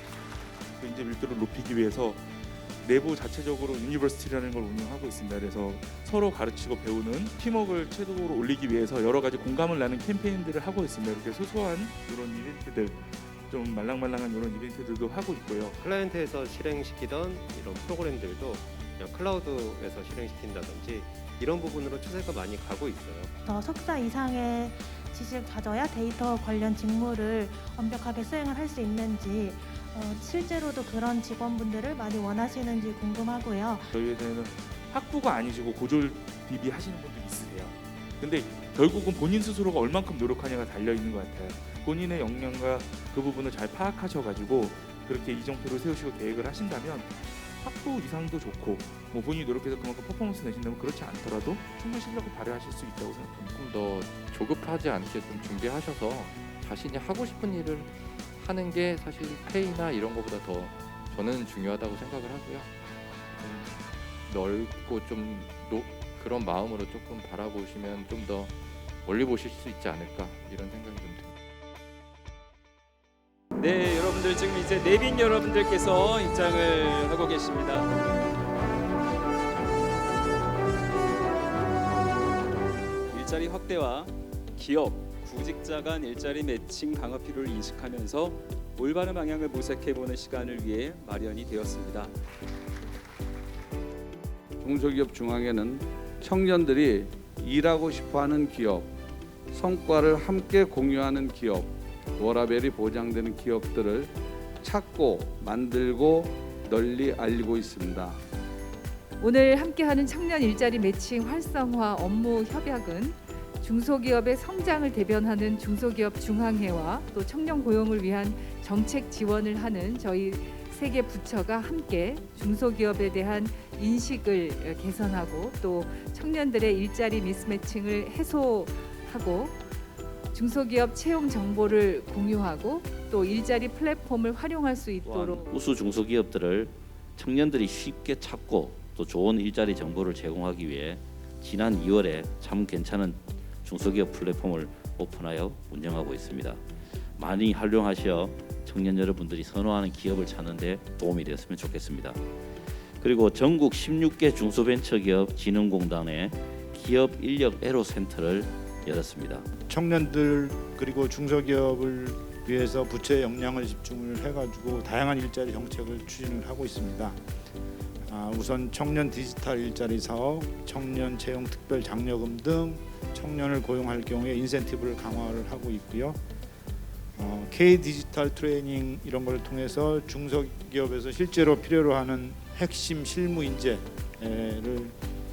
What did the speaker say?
인재 밀도를 높이기 위해서 내부 자체적으로 유니버시티라는 걸 운영하고 있습니다. 그래서 서로 가르치고 배우는 팀워크를 최고로 올리기 위해서 여러 가지 공감을 나는 캠페인들을 하고 있습니다. 이렇게 소소한 이런 이벤트들, 좀 말랑말랑한 이런 이벤트들도 하고 있고요. 클라이언트에서 실행시키던 이런 프로그램들도 그냥 클라우드에서 실행시킨다든지 이런 부분으로 추세가 많이 가고 있어요. 더 석사 이상의 지식을 가져야 데이터 관련 직무를 완벽하게 수행을 할 수 있는지 어, 실제로도 그런 직원분들을 많이 원하시는지 궁금하고요. 저희 회사에는 학부가 아니시고 고졸 DB 하시는 분들 있으세요. 근데 결국은 본인 스스로가 얼만큼 노력하냐가 달려 있는 것 같아요. 본인의 역량과 그 부분을 잘 파악하셔가지고 그렇게 이정표를 세우시고 계획을 하신다면 학부 이상도 좋고 뭐 본인이 노력해서 그만큼 퍼포먼스 내신다면 그렇지 않더라도 충분히 실력을 발휘하실 수 있다고 생각합니다. 조금 더 조급하지 않게 좀 준비하셔서 자신이 하고 싶은 일을 하는 게 사실 페이나 이런 것보다 더 저는 중요하다고 생각을 하고요. 좀 넓고 좀 노, 그런 마음으로 조금 바라보시면 좀 더 멀리 보실 수 있지 않을까 이런 생각이 좀 듭니다. 네, 여러분들 지금 이제 내빈 여러분들께서 입장을 하고 계십니다. 일자리 확대와 기업, 구직자 간 일자리 매칭 강화 필요를 인식하면서 올바른 방향을 모색해보는 시간을 위해 마련이 되었습니다. 중소기업 중앙에는 청년들이 일하고 싶어하는 기업, 성과를 함께 공유하는 기업, 워라벨이 보장되는 기업들을 찾고 만들고 널리 알리고 있습니다. 오늘 함께하는 청년 일자리 매칭 활성화 업무 협약은 중소기업의 성장을 대변하는 중소기업 중앙회와 또 청년 고용을 위한 정책 지원을 하는 저희 세개 부처가 함께 중소기업에 대한 인식을 개선하고 또 청년들의 일자리 미스매칭을 해소하고 중소기업 채용 정보를 공유하고 또 일자리 플랫폼을 활용할 수 있도록 우수 중소기업들을 청년들이 쉽게 찾고 또 좋은 일자리 정보를 제공하기 위해 지난 2월에 참 괜찮은 중소기업 플랫폼을 오픈하여 운영하고 있습니다. 많이 활용하셔 청년 여러분들이 선호하는 기업을 찾는 데 도움이 되었으면 좋겠습니다. 그리고 전국 16개 중소벤처기업 진흥공단의 기업 인력 애로 센터를 열었습니다. 청년들 그리고 중소기업을 위해서 부처의 역량을 집중을 해가지고 다양한 일자리 정책을 추진을 하고 있습니다. 아, 우선 청년 디지털 일자리 사업, 청년 채용 특별 장려금 등 청년을 고용할 경우에 인센티브를 강화를 하고 있고요. 어, K 디지털 트레이닝 이런 걸 통해서 중소기업에서 실제로 필요로 하는 핵심 실무 인재를